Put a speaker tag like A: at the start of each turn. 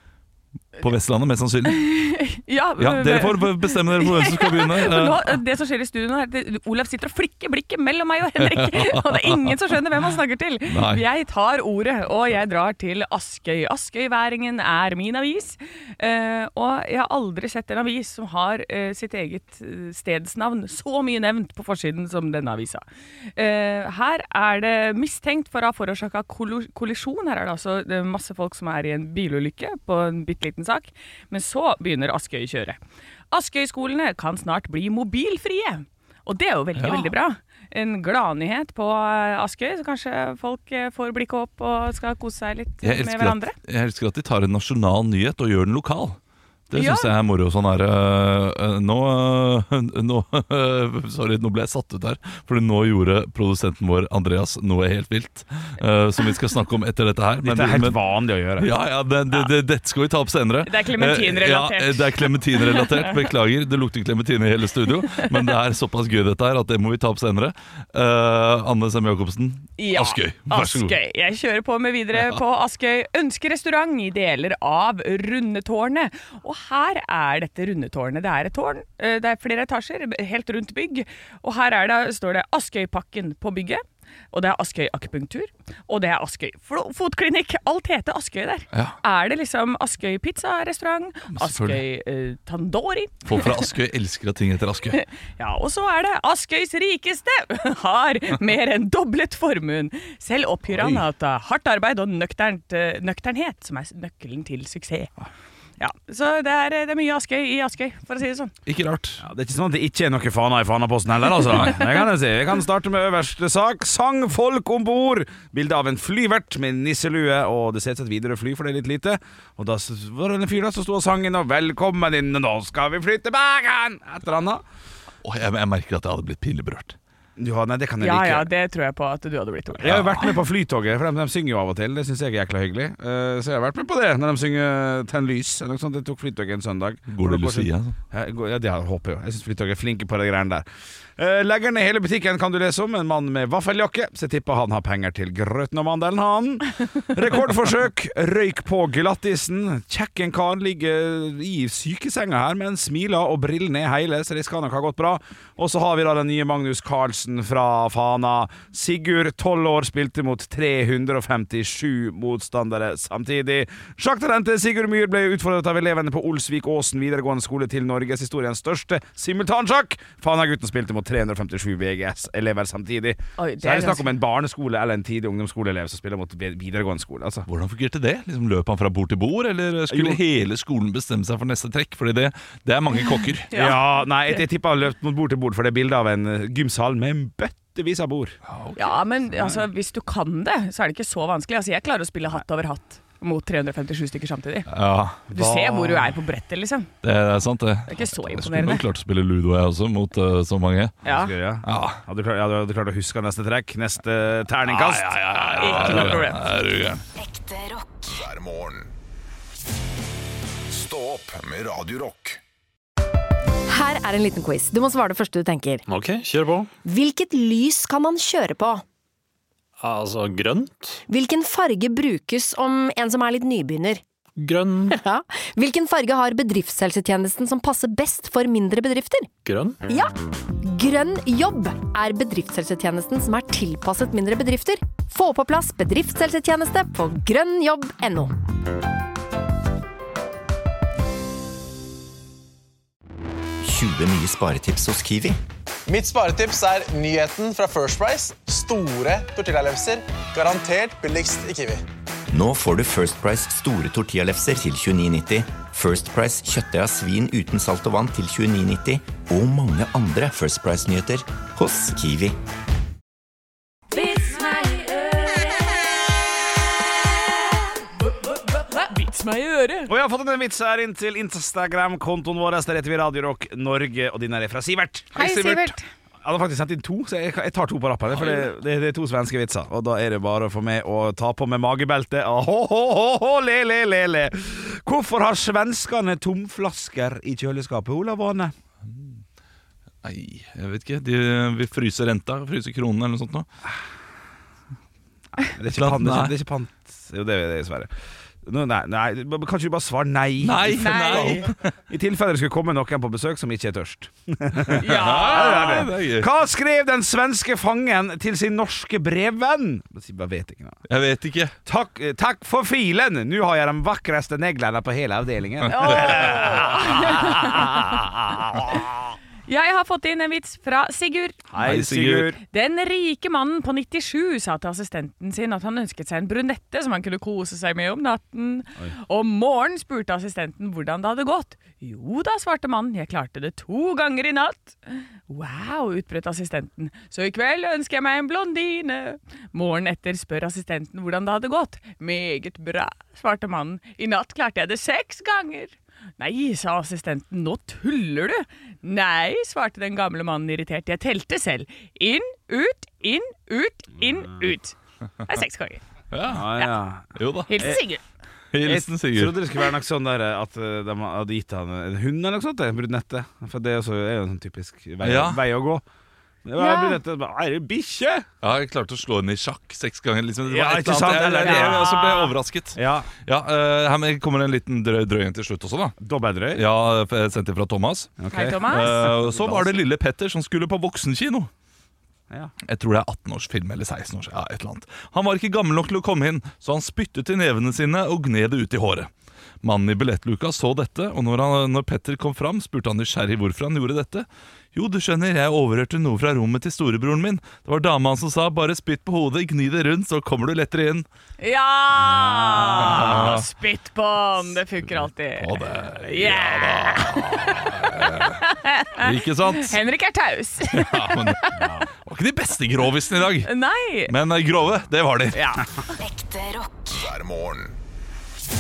A: På Vestlandet, mest sannsynlig.
B: Ja,
A: Ja, Dere får bestemme dere for hvem som skal begynne.
B: For nå,
A: Eh,
B: det som skjer i studio nå, er at Olav sitter og flikker blikket mellom meg og Henrik. Og det er ingen som skjønner hvem han snakker til.
A: Nei.
B: Jeg tar ordet, og jeg drar til Askøy. Askøyværingen er min avis. Eh, og jeg har aldri sett en avis som har eh, sitt eget eh, stedsnavn så mye nevnt på forsiden som denne avisa. Eh, her er det mistenkt for å ha forårsaka kollisjon. Her er det altså det er masse folk som er i en bilulykke på en bitte liten sak. Men så begynner Askøy kjøret. Askøy-skolene kan snart bli mobilfrie. Og det er jo veldig, veldig bra. En gladnyhet på eh, Askøy, så kanskje folk eh, får blikket opp og skal kose seg litt
A: Jeg
B: med
A: elsker, at,
B: hverandre.
A: jeg elsker at de tar en nasjonal nyhet og gjør den lokal. Det
B: Ja.
A: syns jeg er moro. Sånn her eh, nå, eh, nå Sorry, nå ble jeg satt ut her. For nå gjorde produsenten vår Andreas noe helt vilt, eh, som vi skal snakke om etter dette her. Men-
C: Dette er helt
A: men-
C: vanlig å gjøre.
A: ja, ja, det, det, det, dette skal vi ta opp senere.
B: Det er clementinrelatert.
A: Eh, Ja, det er clementinrelatert. Beklager, det lukter clementin i hele studio. Men det er såpass gøy dette her at det må vi ta opp senere. Eh, Anne Sem Jacobsen,
B: Ja,
A: Askøy. Vær så god.
B: Askøy. Jeg kjører på med videre på Askøy ønskerestaurant i deler av Rundetårnet. Og her er dette Rundetårnet. Det er et tårn. eh, Det er flere etasjer, helt rundt bygg. Og her er det, står det Askøypakken på bygget. Og det er Askøy akupunktur. Og det er Askøy flo- fotklinikk. Alt heter Askøy der.
A: Ja.
B: Er det liksom Askøy pizzarestaurant? Askøy
A: selvfølgelig.
B: eh, tandoori?
A: Folk fra Askøy elsker at ting heter Askøy.
B: Ja, og så er det Askøys rikeste har mer enn doblet formuen. Selv oppgir han
A: Oi.
B: at det er hardt arbeid og nøkternt, eh, nøkternhet som er nøkkelen til suksess. Ja, Så det er, eh, det er mye Askøy i Askøy, for å si det sånn.
A: Ikke rart.
C: Ja, det er ikke sånn at det ikke er noe faner i Fanaposten heller, altså. Det kan jeg si. Vi kan starte med øverste sak. Sang folk om bord! Bilde av en flyvert med nisselue, og det ser ut som et videre fly, for det er litt lite. Og da s- var det en fyr der som sto og sang inn, og 'Velkommen inn, og nå skal vi flytte bagen!' Et eller annet.
A: Åh, jeg, jeg merker at jeg hadde blitt pinlig berørt.
C: Ja, nei, det kan jeg
B: Ja
C: like.
B: ja, det tror jeg på at du hadde blitt. Ole.
C: Jeg har jo vært med på Flytoget, for de, de synger jo av og til. Det syns jeg er jækla hyggelig. Eh, så jeg har vært med på det, når de synger eh, 'Tenn lys' eller noe sånt. Jeg tok Flytoget en søndag.
A: Går det Lucia?
C: Ja, gå- Ja, det har- håper jeg. Jeg syns Flytoget er flinke på de greiene der. Eh, legger ned hele butikken, kan du lese om. En mann med vaffeljakke. Så jeg tipper han har penger til grøten og mandelen, han. Rekordforsøk. Røyk på glattisen. Kjekken kar ligger i sykesenga her, men smiler og brillene er hele, så det skal nok ha gått bra. Og så har vi da den nye Magnus Carlsen fra Fana. Sigurd, 12 år, spilte mot 357 motstandere samtidig. Sjaktalente Sigurd Myhr ble utfordret av elevene på Olsvik Åsen videregående skole til norgeshistoriens største simultansjakk. Fana-gutten spilte mot 357 VGS-elever samtidig.
B: Oi, det
C: så er
B: er
C: det snakk om
B: ganske-
C: en barneskole eller en tidlig ungdomsskoleelev som spiller mot vi- videregående skole. Altså.
A: Hvordan fungerte det? Liksom Løp han fra bord til bord, eller skulle
C: Jo.
A: hele skolen bestemme seg for neste trekk? Fordi det, det er mange kokker.
C: Ja. nei, jeg, jeg tipper han løp mot bord til bord, for det er bilde av en eh, gymsal med en bøttevis av bord.
B: Ja, men altså, hvis du kan det, så er det ikke så vanskelig. Altså, jeg klarer å spille hatt over hatt mot 357 stykker samtidig.
A: Ja,
B: Du ser hvor du er på brettet, liksom.
A: det er sant, det.
B: Det er ikke så
A: Jeg skulle
B: imponerende.
A: nok klart å spille ludo, jeg også, mot eh, så mange.
B: Ah. Ja,
C: Husker du, ja.
A: Ja.
C: Hadde du klart, ja, du hadde klart å huske neste trekk? Neste terningkast?
B: ikke noe problem.
A: Er du gæren?
D: Ekte rock.
E: hver morgen. Stå opp med Radio Rock.
F: Her er en liten quiz. Du må svare det første du tenker.
G: Ok, kjør på.
F: Hvilket lys kan man kjøre på?
G: Altså grønt.
F: Hvilken farge brukes om en som er litt nybegynner?
G: Grønn.
F: Ja. Hvilken farge har bedriftshelsetjenesten som passer best for mindre bedrifter?
G: Grønn.
F: Ja! Grønn jobb er bedriftshelsetjenesten som er tilpasset mindre bedrifter. Få på plass bedriftshelsetjeneste på grønnjobb.no.
H: Mitt sparetips er nyheten fra First Price. Store tortillalefser. Garantert billigst i Kiwi.
I: Nå får du First Price store tortillalefser til 29,90, First Price kjøttdeig av svin uten salt og vann til 29,90 og mange andre First Price-nyheter hos Kiwi.
B: Vits meg i øret!
C: Og jeg har fått en vits her inn til Instagram-kontoen vår. Der heter vi Radio Rock Norge, og din er fra Sivert.
B: Hei, Sivert.
C: Han har faktisk sendt inn to, så jeg, jeg tar to på rappen. For det, det, det er to svenske vitser. Og da er det bare for meg å ta på meg magebeltet. Ahåhåhå, le, le, le, le. Hvorfor har svenskene tomflasker i kjøleskapet, Olav Ane?
A: Nei, jeg vet ikke. De vil fryse renta, fryse kronen eller noe sånt. Nå.
C: Det er ikke pant. Det er
A: Nei.
C: ikke, det er ikke pant. Jo, det er det, dessverre. Nå, Nei, nei, b- b- kan ikke du bare svare nei?
A: Nei, Nei.
C: I tilfelle det skulle komme noen på besøk som ikke er tørst.
A: Ja,
C: det
A: det
C: er
A: er gøy.
C: Hva skrev den svenske fangen til sin norske brevvenn? Hva vet ikke nå.
A: Jeg vet ikke.
C: Takk, eh, takk for filen! Nå har jeg de vakreste neglene på hele avdelingen.
B: Jeg har fått inn en vits fra Sigurd.
C: Hei, Sigurd.
B: Den rike mannen på 97 sa til assistenten sin at han ønsket seg en brunette som han kunne kose seg med om natten. Om morgenen spurte assistenten hvordan det hadde gått. Jo da, svarte mannen, jeg klarte det to ganger i natt. Wow, utbrøt assistenten, så i kveld ønsker jeg meg en blondine. Morgenen etter spør assistenten hvordan det hadde gått. Meget bra, svarte mannen, i natt klarte jeg det seks ganger. Nei, sa assistenten, nå tuller du. Nei, svarte den gamle mannen irritert, jeg telte selv. Inn, ut, inn, ut, inn, ut. Det er seks ganger.
C: Ja, ja.
A: Jo da.
B: Hilsen Sigurd.
A: Hilsen
C: Jeg
A: Sigurd.
C: trodde det skulle være noe sånn der eh, at eh, de hadde gitt han en hund eller noe sånt, en brunette. For det er jo så- er jo en sånn typisk vei,
A: Ja.
C: vei å gå. Det var
B: Ja.
C: brunette, bare, Er det bikkje?
A: Ja, jeg klarte å slå henne i sjakk seks ganger. Liksom. Det
C: Ja,
A: var et
C: ikke
A: eller
C: sant?
A: annet. Jeg, jeg, jeg,
C: Ja.
A: så ble jeg overrasket.
C: Ja.
A: Ja, eh, her med- kommer en liten drøy, drøy en til slutt også, da.
C: Dobbeltrøy?
A: Ja, f- sendt inn fra Thomas.
C: Ok.
B: Hei, Thomas.
A: Eh, så var det lille Petter som skulle på voksenkino.
C: Ja.
A: Jeg tror det er 18-årsfilm eller 16-års. Ja, et eller annet. Han var ikke gammel nok til å komme inn, så han spyttet i nevene sine og gned det ut i håret. Mannen i billettluka så dette, og når, han, når Petter kom fram, spurte han nysgjerrig hvorfor han gjorde dette. Jo, du skjønner, jeg overhørte noe fra rommet til storebroren min. Det var dama hans som sa 'bare spytt på hodet, gni det rundt, så kommer du lettere inn'.
B: Ja! Spytt på den, det funker
A: Og
B: alltid.
A: Ah. det,
B: Yeah!
A: ikke sant?
B: Henrik er taus.
A: Ja, men, var ikke de beste grovisene i dag.
B: Nei.
A: Men eh, grove, det var de.
B: Ja.
D: Ekte rock.
E: hver morgen.